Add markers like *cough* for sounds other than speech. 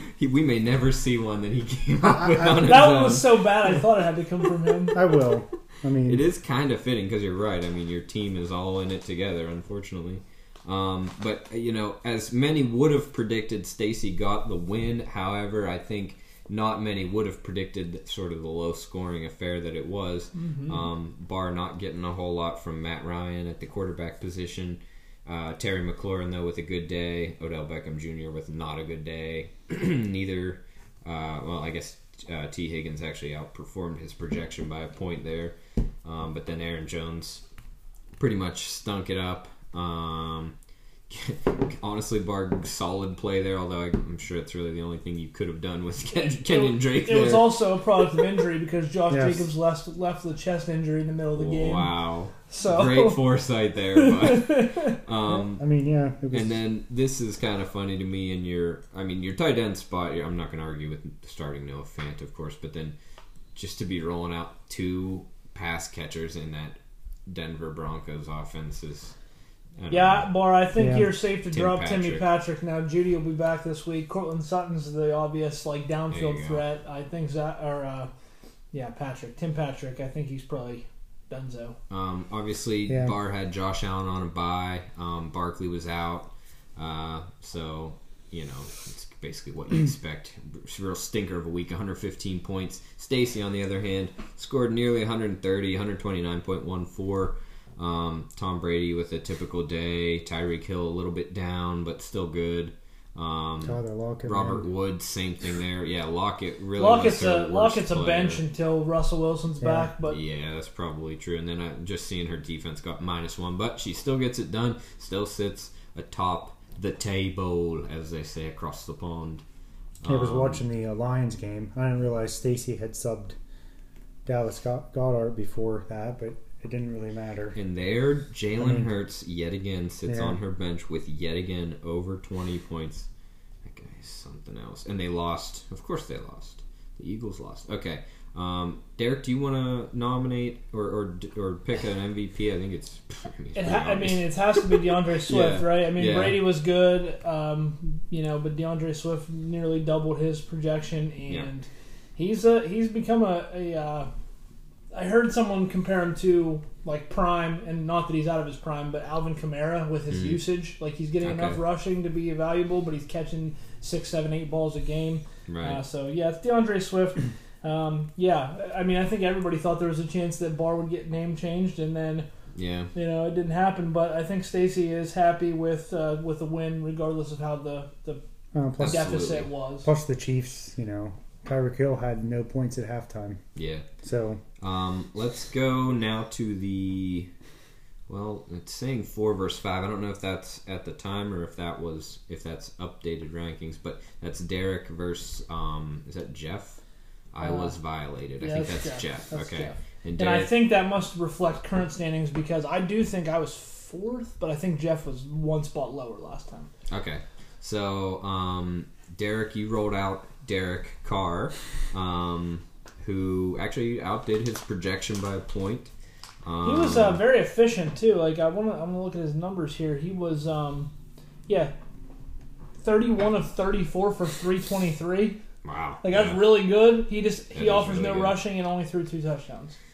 He, we may never see one that he came up with I- on his that own. one was so bad. I thought it had to come from *laughs* him. I will. I mean, It is kind of fitting because you're right. I mean, your team is all in it together, unfortunately. Um, but you know, as many would have predicted, Stacy got the win. However, I think not many would have predicted that sort of the low scoring affair that it was. Um, Barr not getting a whole lot from Matt Ryan at the quarterback position. Uh, Terry McLaurin though with a good day. Odell Beckham Jr. with not a good day. *clears throat* Neither. Uh, well, I guess uh, T. Higgins actually outperformed his projection by a point there. Um, but then Aaron Jones pretty much stunk it up. Um, *laughs* honestly, Barg, solid play there, although I- I'm sure it's really the only thing you could have done with *laughs* Ken, Kenyon Drake It there. was also a product of injury because Josh Yes. Jacobs left left with a chest injury in the middle of the game. Wow. So- Great foresight there, *laughs* but um, I mean, yeah. It was, and then this is kind of funny to me. In your, I mean, your tight end spot. I'm not going to argue with starting Noah Fant, of course, but then just to be rolling out two pass catchers in that Denver Broncos offense is. I don't Yeah, know. Bar, I think Yeah. you're safe to Tim drop Timmy Patrick. Patrick now. Judy will be back this week. Cortland Sutton's the obvious like There you downfield go. threat. I think that or uh, yeah, Patrick, Tim Patrick. I think he's probably Dunzo. Um, obviously, Yeah. Barr had Josh Allen on a bye. Um, Barkley was out. Uh, so, you know, it's basically what *clears throat* you expect. It's a real stinker of a week, 115 points. Stacy, on the other hand, scored nearly 130, 129.14. Um, Tom Brady with a typical day. Tyreek Hill a little bit down, but still good. Um, Tyler Lockett. Robert man. Woods, same thing there. Yeah, Lockett really. was Lockett's their a worst Lockett's a player. bench until Russell Wilson's Yeah. back, but yeah, that's probably true. And then I, just seeing her defense got minus one, but she still gets it done. Still sits atop the table, as they say across the pond. I was Um, watching the uh, Lions game. I didn't realize Stacy had subbed Dallas Go- Goddard before that, but it didn't really matter. And there, Jalen I Mm-hmm. mean- Hurts yet again sits Yeah. on her bench with yet again over 20 points. That guy is something else. And they lost. Of course they lost. The Eagles lost. Okay. Um, Derek, do you want to nominate or, or or pick an MVP? I think it's. *laughs* I mean, it's It pretty ha- I obvious. mean, it has to be *laughs* DeAndre Swift, Yeah. right? I mean, Yeah. Brady was good, um, you know, but DeAndre Swift nearly doubled his projection, and Yeah. he's a he's become a. a uh, I heard someone compare him to like prime, and not that he's out of his prime, but Alvin Kamara with his Mhm. usage, like he's getting enough Okay. rushing to be valuable, but he's catching six, seven, eight balls a game. right. Uh, so yeah, it's DeAndre Swift. *clears throat* Um, yeah, I mean, I think everybody thought there was a chance that Barr would get name changed, and then yeah. you know it didn't happen. But I think Stacy is happy with uh, with the win, regardless of how the the Uh, plus, Absolutely. deficit was. plus the Chiefs, you know, Tyreek Hill had no points at halftime. Yeah. So Um, let's go now to the. Well, it's saying four versus five. I don't know if that's at the time or if that was if that's updated rankings, but that's Derek versus um, is that Jeff? I Uh, was violated. I yeah, think that's that's Jeff. Jeff. That's okay, Jeff. and And Derek. I think that must reflect current standings because I do think I was fourth, but I think Jeff was one spot lower last time. okay, so um, Derek, you rolled out Derek Carr, um, who actually outdid his projection by a point. Um, He was uh, very efficient too. Like I want to, I'm gonna look at his numbers here. He was, um, yeah, 31 of 34 for 323. wow. Like yeah. that's really good. He just That he is offers really no good. rushing and only threw two touchdowns.